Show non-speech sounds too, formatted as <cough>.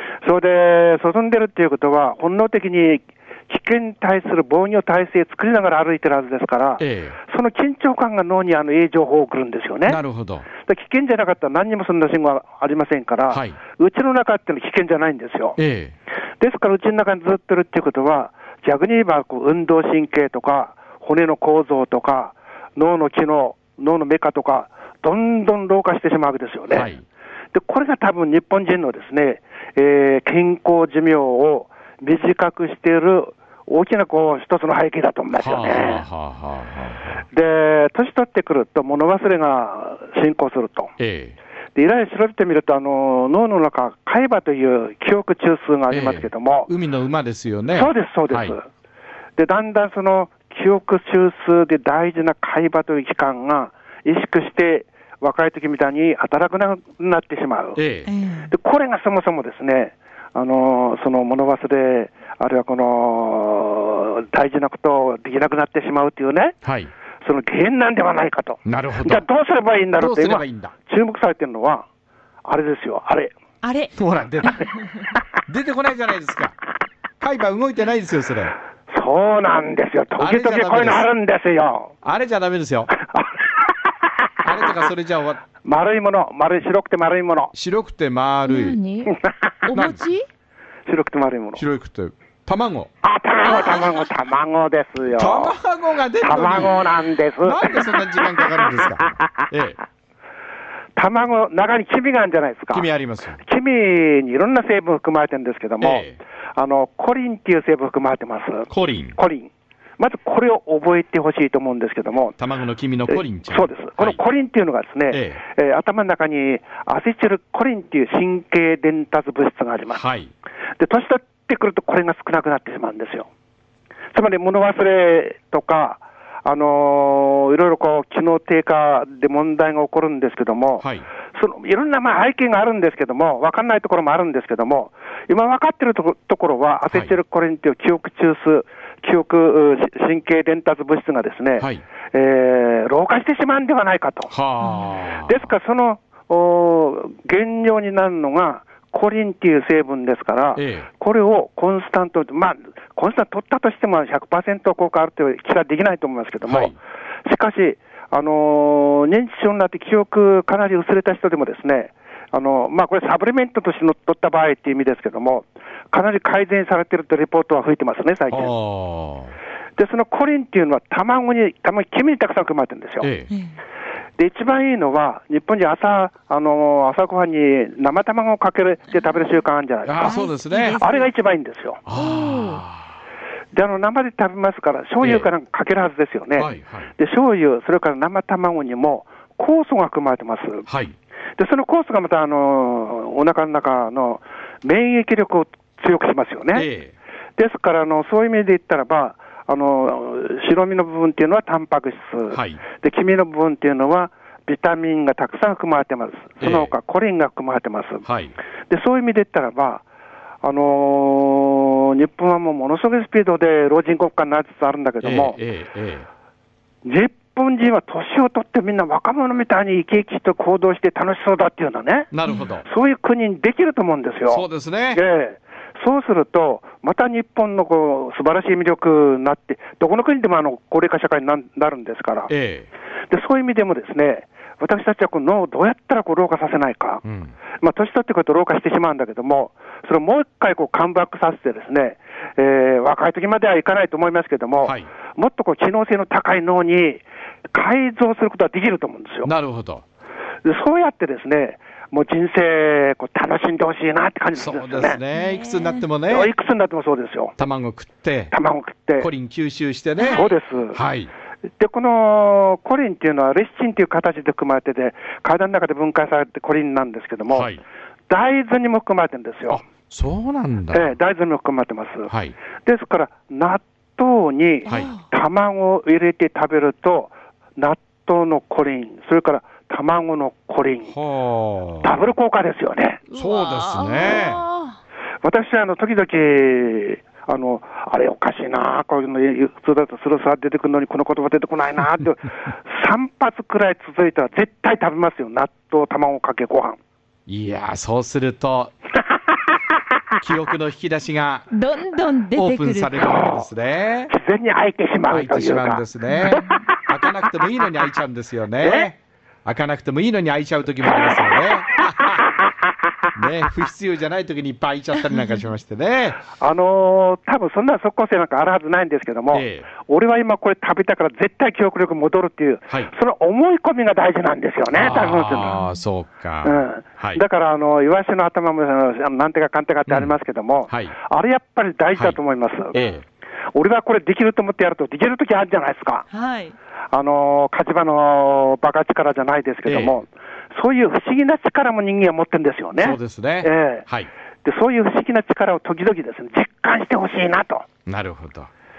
それで進んでるっていうことは、本能的に危険に対する防御体制作りながら歩いてるはずですから、えその緊張感が脳にあのいい情報を送るんですよえね。なるほど。で危険じゃなかったら何にもそんな信号はありませんから、はいうちの中っていうのは危険じゃないんですよ。えですから、うちの中にずっといるっていうことは、逆に言えばこう運動神経とか、骨の構造とか、脳の機能、脳のメカとか、どんどん老化してしまうわけですよえね。はい。でこれが多分日本人のですね、えー健康寿命を短くしている大きなこう一つの背景だと思いますはあよね。はあはあはあはあ。で、年取ってくると物忘れが進行すると。えで、いろいろ調べてみると、あの、脳の中、海馬という記憶中枢がえありますけども、ええ海の馬ですよね。そうです、そうです、はいで、だんだんその記憶中枢で大事な海馬という器官が萎縮して、若い時みたいに働かなくなってしまう。で、ええこれがそもそもですね、あの、その物忘れ、あるいはこの、大事なことをできなくなってしまうというね、はい。その原因なんではないかと。なるほど。じゃあどうすればいいんだろうってどうすれ今ばいいんだ注目されてるのは、あれですよ、あれ。あれほら、出 <laughs> た。出てこないじゃないですか。海馬動いてないですよ、それ。そうなんですよ。あ時れじゃダメです々こういうのあるんですよ。あれじゃダメです <laughs> よ。あれとかそれじゃ終わっ丸いもの、丸い、白くて丸いもの。白くて丸い。何おなん餅白くて丸いもの。白くて。卵。あ、卵、卵、卵ですよ。卵が出るのに卵なんです。なんでそんな時間かかるんです <laughs> か。ええ、卵、中に黄身があるんじゃないですか。君ありますよ。黄身にいろんな成分含まれてるんですけども、ええあの、コリンっていう成分含まれてます。コリン。コリン。まずこれを覚えてほしいと思うんですけども、卵の君のコリンちゃん。そうです、このはいコリンっていうのがですね、ええー頭の中にアセチルコリンっていう神経伝達物質があります、はい。で年取ってくるとこれが少なくなってしまうんですよ、つまり物忘れとか、あのーいろいろこう機能低下で問題が起こるんですけども、はい。そのいろんなまあ背景があるんですけども、分かんないところもあるんですけども、今分かってるとこところは、アセチルコリンという記憶中枢、記憶うし神経伝達物質がですね、はいえー老化してしまうんではないかと。はあ。ですから、そのおー原料になるのが、コリンっていう成分ですから、ええこれをコンスタント、まあ、コンスタント取ったとしても100%効果あるという気はできないと思いますけども、はいしかし、あのー認知症になって記憶かなり薄れた人でもですね、あのまあ、これ、サプリメントとしての取った場合っていう意味ですけども、かなり改善されてるというレポートは吹いてますね、最近。はあ。で、そのコリンっていうのは、卵に、卵、黄身にたくさん含まれてるんですよ。ええ。えで、一番いいのは、日本に朝、あのー朝ごはんに生卵をかけて食べる習慣あるんじゃないですあか。あ、そうですね。あれが一番いいんですよ。あで、あの、生で食べますから、醤油かなんかかけるはずですよあ、ね。はいはい。で、醤油、それから生卵にも、酵素が含まれてます。はい。で、その酵素がまた、あのーお腹の中の免疫力を強くしますよね。えですからあの、そういう意味で言ったらば、あの白身の部分っていうのはタンパク質、はいで黄身の部分っていうのはビタミンがたくさん含まれてます、そのえ他コリンが含まれてます、えはい。でそういう意味で言ったらば、あのー日本はもうものすごいスピードで老人国家になりつつあるんだけども、ええええ日本人は年を取ってみんな若者みたいに生き生きと行動して楽しそうだっていうのはねえ、なるほど。そういう国にできると思うんですよ。そうですね。ええそうすると、また日本のこう素晴らしい魅力になって、どこの国でもあの高齢化社会にななるんですから、でえそういう意味でも、ですね私たちはこの脳をどうやったらこう老化させないか、えうん。まあ、年取ってくると老化してしまうんだけども、それをもう一回こうカムバックさせて、ですね、えー若い時まではいかないと思いますけども、はいもっとこう知能性の高い脳に改造することはできると思うんですよ。なるほど。でそうやってですねもう人生こう楽しんでほしいなって感じすそるんうですよですね。ね。いくつになってもね、いくつになってもそうですよ。卵食って、卵食って。コリン吸収してね。そうです。はい。で、このコリンっていうのはレシチンっていう形で含まれてて、体の中で分解されてコリンなんですけども、はい。大豆にも含まれてるんですあよ。、そうなんだ。ええ大豆にも含まれてます。はい。ですから、納豆にはい卵を入れて食べると、納豆のコリン、それから卵のコリン、はあ。ダブル効果ですよね。そうですね私はあの時々あの、あれおかしいな、こういうの、普通だとスロスは出てくるのに、この言葉出てこないなって、3発くらい続いたら、絶対食べますよ、納豆、卵かけご飯いやー、そうする <laughs> と、記憶の引き出しがどんどん出オてープくンるされるわけですね。自然に開いてしま開ういとていしうまうんかで、すね。開かなくてもいいのに開いちゃうんですよね。開かなくてもいいのに開いちゃう時もありますよね。 <laughs> ね、不必要じゃない時にいっぱい開いちゃったりなんかしましてね。あのー、多分そんな即効性なんかあるはずないんですけども、ええ俺は今これ食べたから絶対記憶力戻るっていう、はいその思い込みが大事なんですよね、多分っていうのはああ、そうか。うんはい。だからあの、イワシの頭もあのなんてかかんてかってありますけども、うんはいあれやっぱり大事だと思います、ええ。俺はこれできると思ってやると、できるときあるじゃないですか、はい。あの勝ち場のバカ力じゃないですけども、そういう不思議な力も人間は持ってるんですよね。そうですね。ええはい。でそういう不思議な力を時々ですね、実感してほしいなと。なるほど。